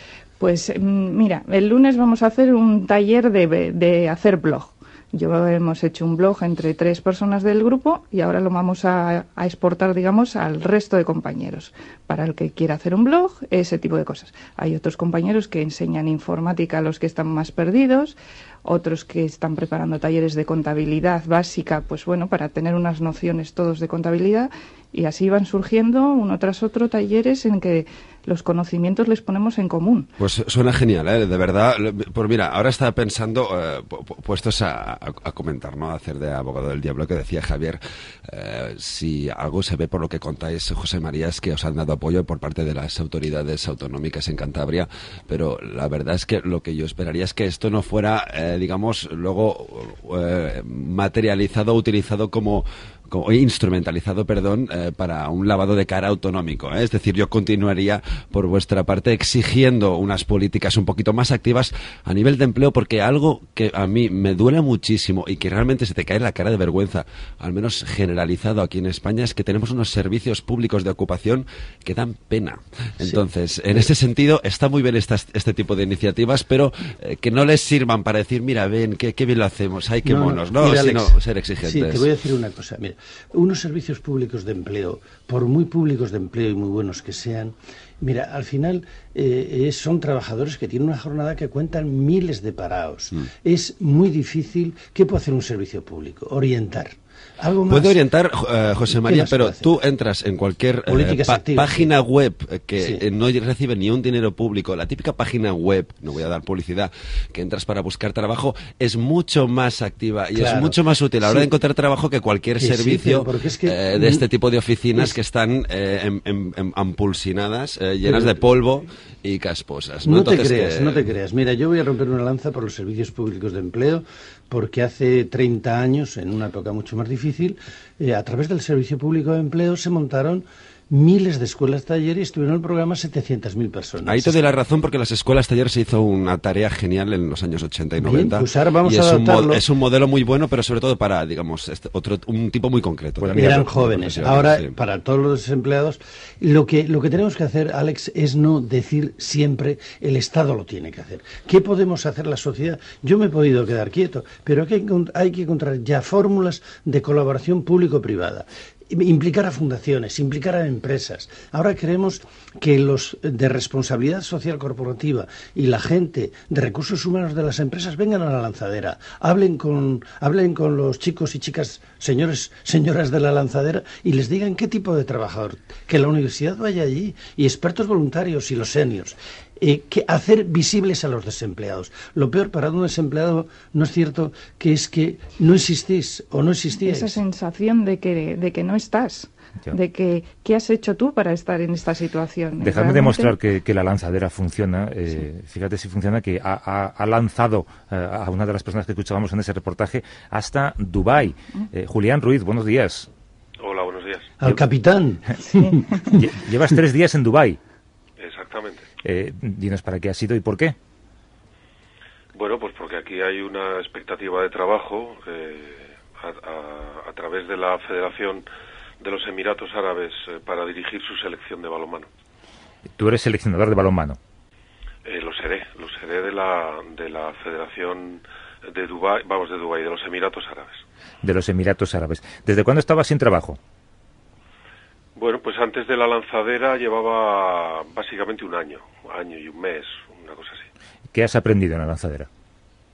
Pues mm, mira, el lunes vamos a hacer un taller de, de hacer blog. Yo hemos hecho un blog entre tres personas del grupo y ahora lo vamos a, a, exportar, digamos, al resto de compañeros. Para el que quiera hacer un blog, ese tipo de cosas. Hay otros compañeros que enseñan informática a los que están más perdidos, otros que están preparando talleres de contabilidad básica, pues bueno, para tener unas nociones todos de contabilidad y así van surgiendo uno tras otro talleres en que los conocimientos les ponemos en común. Pues suena genial, ¿eh? de verdad. Pues mira, ahora estaba pensando, eh, puestos a, comentar, ¿no? A hacer de abogado del diablo, que decía Javier, eh, si algo se ve por lo que contáis, José María, es que os han dado apoyo por parte de las autoridades autonómicas en Cantabria, pero la verdad es que lo que yo esperaría es que esto no fuera, digamos, luego materializado, utilizado como instrumentalizado, perdón, eh, para un lavado de cara autonómico. ¿eh? Es decir, yo continuaría por vuestra parte exigiendo unas políticas un poquito más activas a nivel de empleo, porque algo que a mí me duele muchísimo y que realmente se te cae la cara de vergüenza, al menos generalizado aquí en España, es que tenemos unos servicios públicos de ocupación que dan pena. Entonces, en ese sentido, está muy bien este tipo de iniciativas, pero eh, que no les sirvan para decir, mira, ven, qué, bien lo hacemos, hay que monos, no, sino ser exigentes. Sí, te voy a decir una cosa. Mira, unos servicios públicos de empleo, por muy públicos de empleo y muy buenos que sean, mira, al final eh, son trabajadores que tienen una jornada que cuentan miles de parados. Mm. Es muy difícil. ¿Qué puede hacer un servicio público? Orientar Puede orientar, eh, José María, pero tú entras en cualquier eh, página web que eh, no recibe ni un dinero público, la típica página web, no voy a dar publicidad, que entras para buscar trabajo, es mucho más activa y es mucho más útil a la hora de encontrar trabajo que cualquier servicio de este tipo de oficinas que están ampulsinadas, llenas de polvo y casposas. No, te creas, no te creas. Mira, yo voy a romper una lanza por los servicios públicos de empleo porque hace 30 años, en una época mucho más difícil, eh, a través del Servicio Público de Empleo se montaron miles de escuelas taller y estuvieron en el programa 700.000 personas. Ahí te doy la razón porque las escuelas taller se hizo una tarea genial en los años 80 y 90. pues ahora vamos y a es, un es un modelo muy bueno, pero sobre todo para, digamos, este otro, un tipo muy concreto. Pues eran jóvenes. Ahora, para todos los desempleados, lo que, lo que tenemos que hacer, Alex, es no decir siempre el Estado lo tiene que hacer. ¿Qué podemos hacer la sociedad? Yo me he podido quedar quieto, pero hay que, hay que encontrar ya fórmulas de colaboración público-privada implicar a fundaciones, implicar a empresas. Ahora queremos que los de responsabilidad social corporativa y la gente de recursos humanos de las empresas vengan a la lanzadera, hablen con, hablen con los chicos y chicas, señores, señoras de la lanzadera y les digan qué tipo de trabajador, que la universidad vaya allí y expertos voluntarios y los seniors. Eh, que hacer visibles a los desempleados. Lo peor para un desempleado no es cierto que es que no existís o no existíais. Esa sensación de que, de que no estás. de que qué has hecho tú para estar en esta situación. Déjame demostrar que, la lanzadera funciona. Eh, fíjate si funciona que ha, lanzado eh, a una de las personas que escuchábamos en ese reportaje hasta Dubái. Mm. Julián Ruiz, buenos días. Hola, buenos días. Al capitán. Llevas tres días en Dubái. Exactamente. Eh, dinos para qué ha sido y por qué. Bueno, pues porque aquí hay una expectativa de trabajo eh, a, través de la Federación de los Emiratos Árabes eh, para dirigir su selección de balonmano. ¿Tú eres seleccionador de balonmano? Eh, lo seré, lo seré de la, de la Federación de Dubái, vamos, de Dubái, de los Emiratos Árabes. De los Emiratos Árabes. ¿Desde cuándo estabas sin trabajo? Bueno, pues antes de la lanzadera llevaba básicamente un año, año y un mes, una cosa así. ¿Qué has aprendido en la lanzadera?